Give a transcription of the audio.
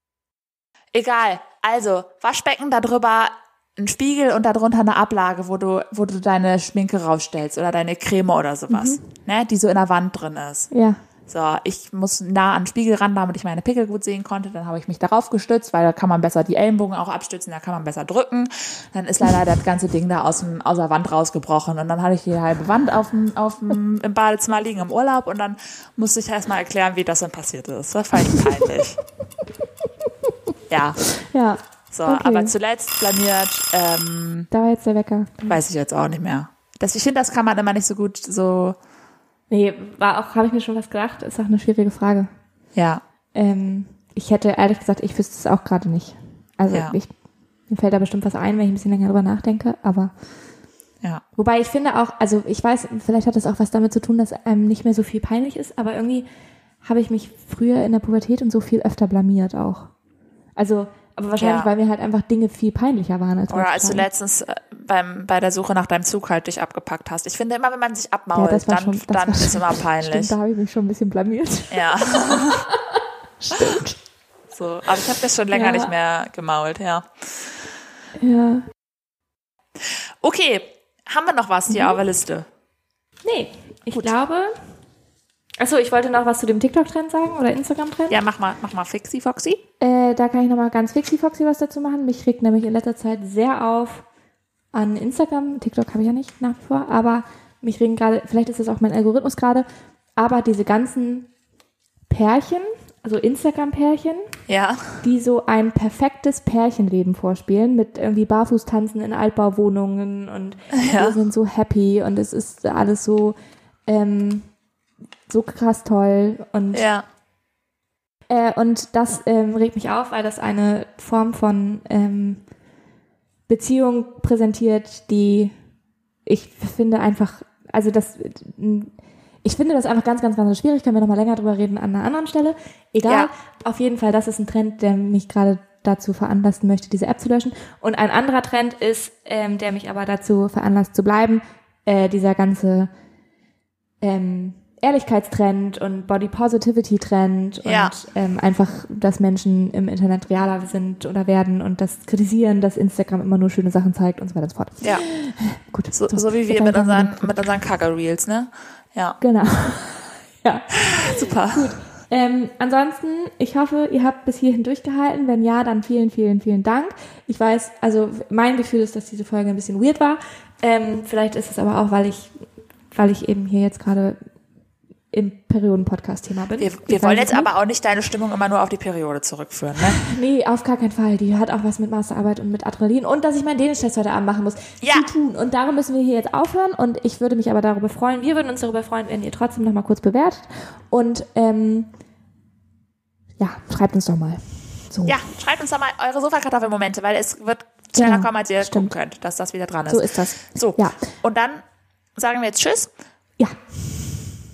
Egal. Also, Waschbecken, darüber ein Spiegel und darunter eine Ablage, wo du, wo du deine Schminke rausstellst oder deine Creme oder sowas, ne, die so in der Wand drin ist. Ja. So, ich muss nah an den Spiegel ran, damit ich meine Pickel gut sehen konnte. Dann habe ich mich darauf gestützt, weil da kann man besser die Ellenbogen auch abstützen, da kann man besser drücken. Dann ist leider das ganze Ding da aus, dem, aus der Wand rausgebrochen. Und dann hatte ich die halbe Wand auf dem, auf dem, im Badezimmer liegen im Urlaub und dann musste ich erst mal erklären, wie das denn passiert ist. Das fand ich peinlich. ja. Ja. So, Okay. aber zuletzt blamiert, ähm, Da war jetzt der Wecker. weiß ich jetzt auch nicht mehr. Das, ich finde, das kann man immer nicht so gut so, Nee, war auch, habe ich mir schon was gedacht. Ist auch eine schwierige Frage. ja. Ähm, ich hätte ehrlich gesagt, ich wüsste es auch gerade nicht. Also Ja. ich, mir fällt da bestimmt was ein, wenn ich ein bisschen länger drüber nachdenke, aber Ja. Wobei ich finde auch, also ich weiß, vielleicht hat das auch was damit zu tun, dass einem nicht mehr so viel peinlich ist, aber irgendwie habe ich mich früher in der Pubertät und so viel öfter blamiert auch. Also, aber wahrscheinlich, Ja. weil mir halt einfach Dinge viel peinlicher waren als Oder als du heutzutage. letztens äh, beim, bei der Suche nach deinem Zug halt dich abgepackt hast. Ich finde immer, wenn man sich Ja, abmault, das war dann, schon, das dann war ist es schon- immer peinlich. Stimmt, da habe ich mich schon ein bisschen blamiert. ja. So. Aber ich habe das schon länger Ja. nicht mehr gemault, ja. Ja. Okay, haben wir noch was hier Mhm. auf der Liste? Nee, ich glaube. Achso, ich wollte noch was zu dem TikTok-Trend sagen oder Instagram-Trend. Ja, mach mal, mach mal Fixie Foxy. Äh, da kann ich nochmal ganz fixi-foxy was dazu machen. Mich regt nämlich in letzter Zeit sehr auf an Instagram. TikTok habe ich ja nicht nach wie vor, aber mich regen gerade, vielleicht ist das auch mein Algorithmus gerade, aber diese ganzen Pärchen, also Instagram-Pärchen, Ja. die so ein perfektes Pärchenleben vorspielen, mit irgendwie Barfußtanzen in Altbauwohnungen und wir sind so happy und es ist alles so, ähm, so krass toll und Ja. äh, und das ähm, regt mich auf, weil das eine Form von ähm, Beziehung präsentiert, die ich finde einfach, also das, ich finde das einfach ganz, ganz, ganz schwierig. Können wir nochmal länger drüber reden an einer anderen Stelle. Egal. Ja. Auf jeden Fall, das ist ein Trend, der mich gerade dazu veranlassen möchte, diese App zu löschen. Und ein anderer Trend ist, ähm, der mich aber dazu veranlasst zu bleiben, äh, dieser ganze ähm, Ehrlichkeitstrend und Body Positivity Trend Ja. und ähm, einfach, dass Menschen im Internet realer sind oder werden und das kritisieren, dass Instagram immer nur schöne Sachen zeigt und so weiter und so fort. Ja. Gut. So, so wie wir jetzt mit haben unseren, mit unseren Kacke-Reels, ne? Ja. Genau. ja. Super. Ähm, ansonsten, ich hoffe, ihr habt bis hierhin durchgehalten. Wenn ja, dann vielen, vielen, vielen Dank. Ich weiß, also mein Gefühl ist, dass diese Folge ein bisschen weird war. Ähm, vielleicht ist es aber auch, weil ich, weil ich eben hier jetzt gerade im Perioden-Podcast-Thema bin. Wir, Ich wir weiß wollen es jetzt nicht. aber auch nicht deine Stimmung immer nur auf die Periode zurückführen, ne? Nee, auf gar keinen Fall. Die hat auch was mit Masterarbeit und mit Adrenalin und dass ich meinen Dänisch-Test heute Abend machen muss. Ja. Zu tun. Und darum müssen wir hier jetzt aufhören. Und ich würde mich aber darüber freuen. Wir würden uns darüber freuen, wenn ihr trotzdem nochmal kurz bewertet. Und ähm, ja, schreibt uns doch mal. So. Ja, schreibt uns doch mal eure Sofakartoffelmomente, weil es wird schneller Genau, kommen, als ihr stimmt. gucken könnt, dass das wieder dran ist. So ist das. So. Ja. Und dann sagen wir jetzt Tschüss Ja.